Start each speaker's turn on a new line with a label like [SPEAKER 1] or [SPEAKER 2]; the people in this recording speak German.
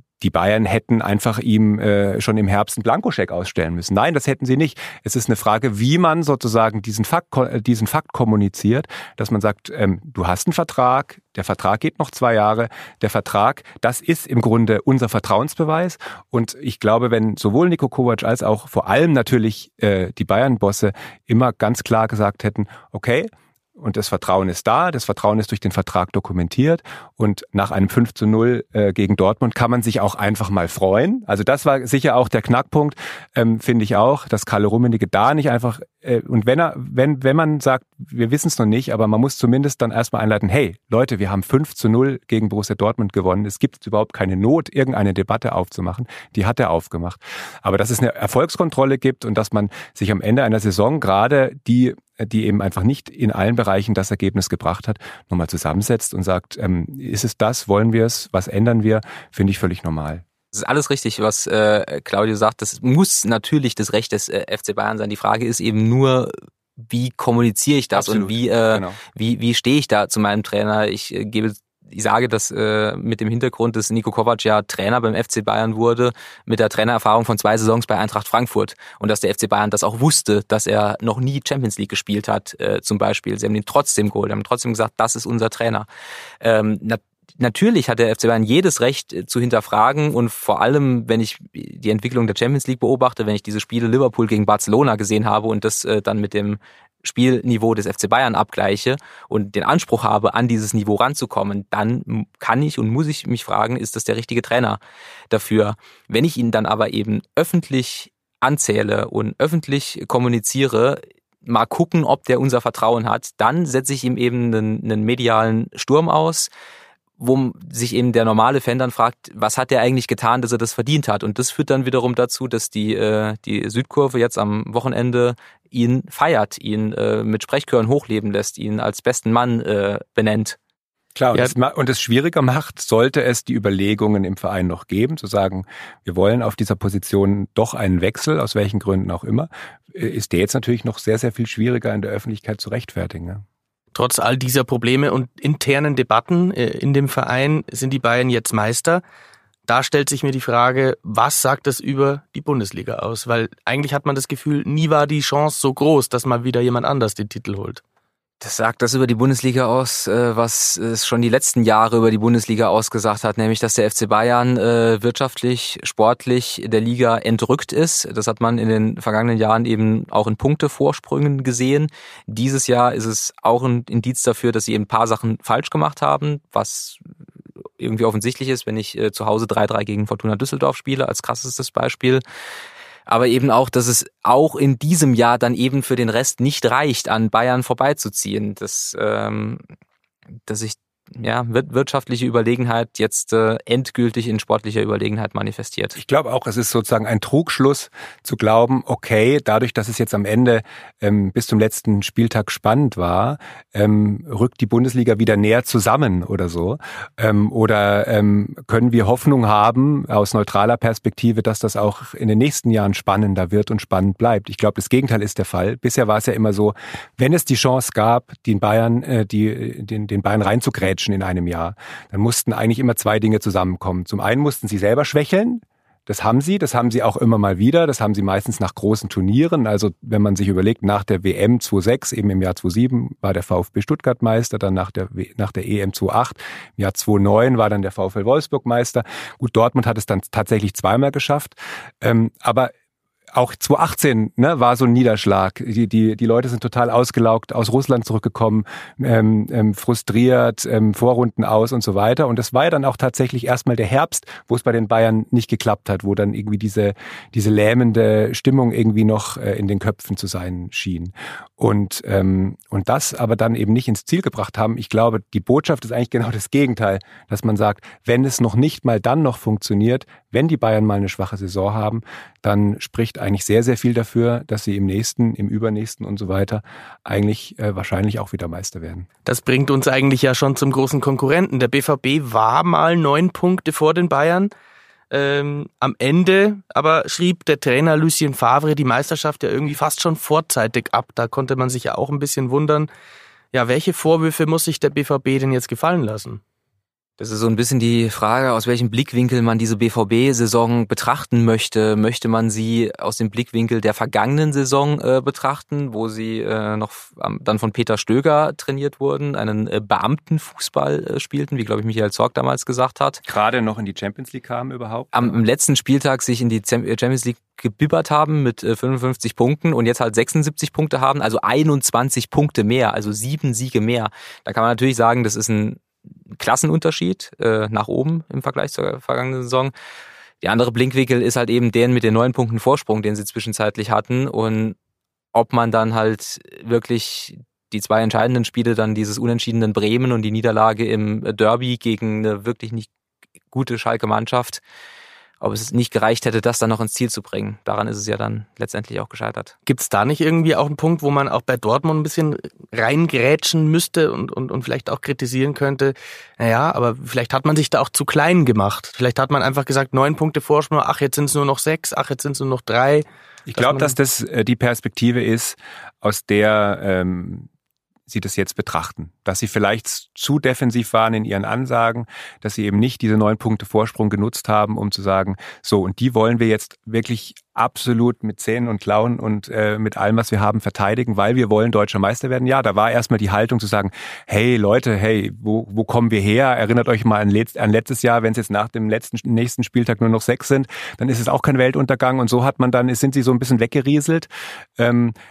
[SPEAKER 1] die Bayern hätten einfach ihm äh, schon im Herbst einen Blankoscheck ausstellen müssen. Nein, das hätten sie nicht. Es ist eine Frage, wie man sozusagen diesen Fakt, äh, diesen Fakt kommuniziert, dass man sagt, ähm, du hast einen Vertrag, der Vertrag geht noch zwei Jahre, der Vertrag, das ist im Grunde unser Vertrauensbeweis. Und ich glaube, wenn sowohl Nico Kovac als auch vor allem natürlich äh, die Bayern-Bosse immer ganz klar gesagt hätten, okay, und das Vertrauen ist da, das Vertrauen ist durch den Vertrag dokumentiert und nach einem 5 zu 0 äh, gegen Dortmund kann man sich auch einfach mal freuen. Also das war sicher auch der Knackpunkt, ähm, finde ich auch, dass Kalle Rummenigge da nicht einfach, äh, und wenn er, wenn, wenn man sagt, wir wissen es noch nicht, aber man muss zumindest dann erstmal einleiten, hey Leute, wir haben 5 zu 0 gegen Borussia Dortmund gewonnen, es gibt überhaupt keine Not, irgendeine Debatte aufzumachen, die hat er aufgemacht. Aber dass es eine Erfolgskontrolle gibt und dass man sich am Ende einer Saison gerade die die eben einfach nicht in allen Bereichen das Ergebnis gebracht hat, nochmal zusammensetzt und sagt, ähm, ist es das, wollen wir es, was ändern wir, finde ich völlig normal.
[SPEAKER 2] Das ist alles richtig, was äh, Claudio sagt. Das muss natürlich das Recht des äh, FC Bayern sein. Die Frage ist eben nur, wie kommuniziere ich das Absolut, und wie, äh, genau. wie, wie stehe ich da zu meinem Trainer? Ich äh, gebe ich sage das äh, mit dem Hintergrund, dass Nico Kovac ja Trainer beim FC Bayern wurde, mit der Trainererfahrung von zwei Saisons bei Eintracht Frankfurt und dass der FC Bayern das auch wusste, dass er noch nie Champions League gespielt hat, äh, zum Beispiel. Sie haben ihn trotzdem geholt, haben trotzdem gesagt, das ist unser Trainer. Ähm, natürlich hat der FC Bayern jedes Recht äh, zu hinterfragen und vor allem, wenn ich die Entwicklung der Champions League beobachte, wenn ich diese Spiele Liverpool gegen Barcelona gesehen habe und das äh, dann mit dem Spielniveau des FC Bayern abgleiche und den Anspruch habe, an dieses Niveau ranzukommen, dann kann ich und muss ich mich fragen, ist das der richtige Trainer dafür? Wenn ich ihn dann aber eben öffentlich anzähle und öffentlich kommuniziere, mal gucken, ob der unser Vertrauen hat, dann setze ich ihm eben einen, einen medialen Sturm aus, wo sich eben der normale Fan dann fragt, was hat er eigentlich getan, dass er das verdient hat? Und das führt dann wiederum dazu, dass die, äh, die Südkurve jetzt am Wochenende ihn feiert, ihn äh, mit Sprechchören hochleben lässt, ihn als besten Mann äh, benennt.
[SPEAKER 1] Klar, und, ja. es, und es schwieriger macht, sollte es die Überlegungen im Verein noch geben, zu sagen, wir wollen auf dieser Position doch einen Wechsel, aus welchen Gründen auch immer, äh, ist der jetzt natürlich noch sehr, sehr viel schwieriger in der Öffentlichkeit zu rechtfertigen. Ja.
[SPEAKER 3] Trotz all dieser Probleme und internen Debatten äh, in dem Verein sind die Bayern jetzt Meister. Da stellt sich mir die Frage, was sagt das über die Bundesliga aus? Weil eigentlich hat man das Gefühl, nie war die Chance so groß, dass mal wieder jemand anders den Titel holt.
[SPEAKER 2] Das sagt das über die Bundesliga aus, äh, was es schon die letzten Jahre über die Bundesliga ausgesagt hat, nämlich dass der FC Bayern äh, wirtschaftlich, sportlich der Liga entrückt ist. Das hat man in den vergangenen Jahren eben auch in Punktevorsprüngen gesehen. Dieses Jahr ist es auch ein Indiz dafür, dass sie ein paar Sachen falsch gemacht haben, was irgendwie offensichtlich ist, wenn ich äh, zu Hause 3-3 gegen Fortuna Düsseldorf spiele, als krassestes Beispiel aber eben auch, dass es auch in diesem Jahr dann eben für den Rest nicht reicht, an Bayern vorbeizuziehen. Das, ähm, dass ich ja, wirtschaftliche Überlegenheit jetzt äh, endgültig in sportlicher Überlegenheit manifestiert.
[SPEAKER 1] Ich glaube auch, es ist sozusagen ein Trugschluss zu glauben, okay, dadurch, dass es jetzt am Ende ähm, bis zum letzten Spieltag spannend war, ähm, rückt die Bundesliga wieder näher zusammen oder so. Ähm, oder ähm, können wir Hoffnung haben aus neutraler Perspektive, dass das auch in den nächsten Jahren spannender wird und spannend bleibt. Ich glaube, das Gegenteil ist der Fall. Bisher war es ja immer so, wenn es die Chance gab, den Bayern, äh, die, den, den Bayern reinzugrätschen, Matchen in einem Jahr, dann mussten eigentlich immer zwei Dinge zusammenkommen. Zum einen mussten sie selber schwächeln, das haben sie, das haben sie auch immer mal wieder, das haben sie meistens nach großen Turnieren. Also wenn man sich überlegt, nach der WM 26, eben im Jahr 27 war der VfB Stuttgart Meister, dann nach der, nach der EM 28, im Jahr 29 war dann der VfL Wolfsburg Meister. Gut, Dortmund hat es dann tatsächlich zweimal geschafft. Ähm, aber auch 2018 ne, war so ein Niederschlag. Die, die, die Leute sind total ausgelaugt, aus Russland zurückgekommen, ähm, ähm, frustriert, ähm, Vorrunden aus und so weiter. Und das war ja dann auch tatsächlich erstmal der Herbst, wo es bei den Bayern nicht geklappt hat, wo dann irgendwie diese, diese lähmende Stimmung irgendwie noch äh, in den Köpfen zu sein schien. Und, ähm, und das aber dann eben nicht ins Ziel gebracht haben. Ich glaube, die Botschaft ist eigentlich genau das Gegenteil, dass man sagt, wenn es noch nicht mal dann noch funktioniert, wenn die Bayern mal eine schwache Saison haben, dann spricht eigentlich sehr, sehr viel dafür, dass sie im nächsten, im übernächsten und so weiter eigentlich äh, wahrscheinlich auch wieder Meister werden.
[SPEAKER 3] Das bringt uns eigentlich ja schon zum großen Konkurrenten. Der BVB war mal neun Punkte vor den Bayern. Ähm, am Ende aber schrieb der Trainer Lucien Favre die Meisterschaft ja irgendwie fast schon vorzeitig ab. Da konnte man sich ja auch ein bisschen wundern. Ja, welche Vorwürfe muss sich der BVB denn jetzt gefallen lassen?
[SPEAKER 2] Das ist so ein bisschen die Frage, aus welchem Blickwinkel man diese BVB-Saison betrachten möchte. Möchte man sie aus dem Blickwinkel der vergangenen Saison äh, betrachten, wo sie äh, noch dann von Peter Stöger trainiert wurden, einen äh, Beamtenfußball äh, spielten, wie glaube ich Michael Zorg damals gesagt hat.
[SPEAKER 1] Gerade noch in die Champions League kamen überhaupt?
[SPEAKER 2] Am im letzten Spieltag sich in die äh, Champions League gebibbert haben mit 55 äh, Punkten und jetzt halt 76 Punkte haben, also 21 Punkte mehr, also sieben Siege mehr. Da kann man natürlich sagen, das ist ein Klassenunterschied äh, nach oben im Vergleich zur vergangenen Saison. Die andere Blinkwinkel ist halt eben der mit den neun Punkten Vorsprung, den sie zwischenzeitlich hatten. Und ob man dann halt wirklich die zwei entscheidenden Spiele, dann dieses unentschiedenen Bremen und die Niederlage im Derby gegen eine wirklich nicht gute Schalke Mannschaft, ob es nicht gereicht hätte, das dann noch ins Ziel zu bringen. Daran ist es ja dann letztendlich auch gescheitert.
[SPEAKER 3] Gibt es da nicht irgendwie auch einen Punkt, wo man auch bei Dortmund ein bisschen reingrätschen müsste und, und, und vielleicht auch kritisieren könnte, naja, aber vielleicht hat man sich da auch zu klein gemacht. Vielleicht hat man einfach gesagt, neun Punkte Vorsprung, ach, jetzt sind es nur noch sechs, ach, jetzt sind es nur noch drei.
[SPEAKER 1] Ich glaube, dass das äh, die Perspektive ist, aus der ähm, sie das jetzt betrachten. Dass sie vielleicht zu defensiv waren in ihren Ansagen, dass sie eben nicht diese neun Punkte Vorsprung genutzt haben, um zu sagen, so, und die wollen wir jetzt wirklich absolut mit Zähnen und Klauen und äh, mit allem, was wir haben, verteidigen, weil wir wollen deutscher Meister werden. Ja, da war erstmal die Haltung zu sagen, hey Leute, hey, wo, wo kommen wir her? Erinnert euch mal an, letzt, an letztes Jahr, wenn es jetzt nach dem letzten nächsten Spieltag nur noch sechs sind, dann ist es auch kein Weltuntergang. Und so hat man dann, sind sie so ein bisschen weggerieselt. Ähm,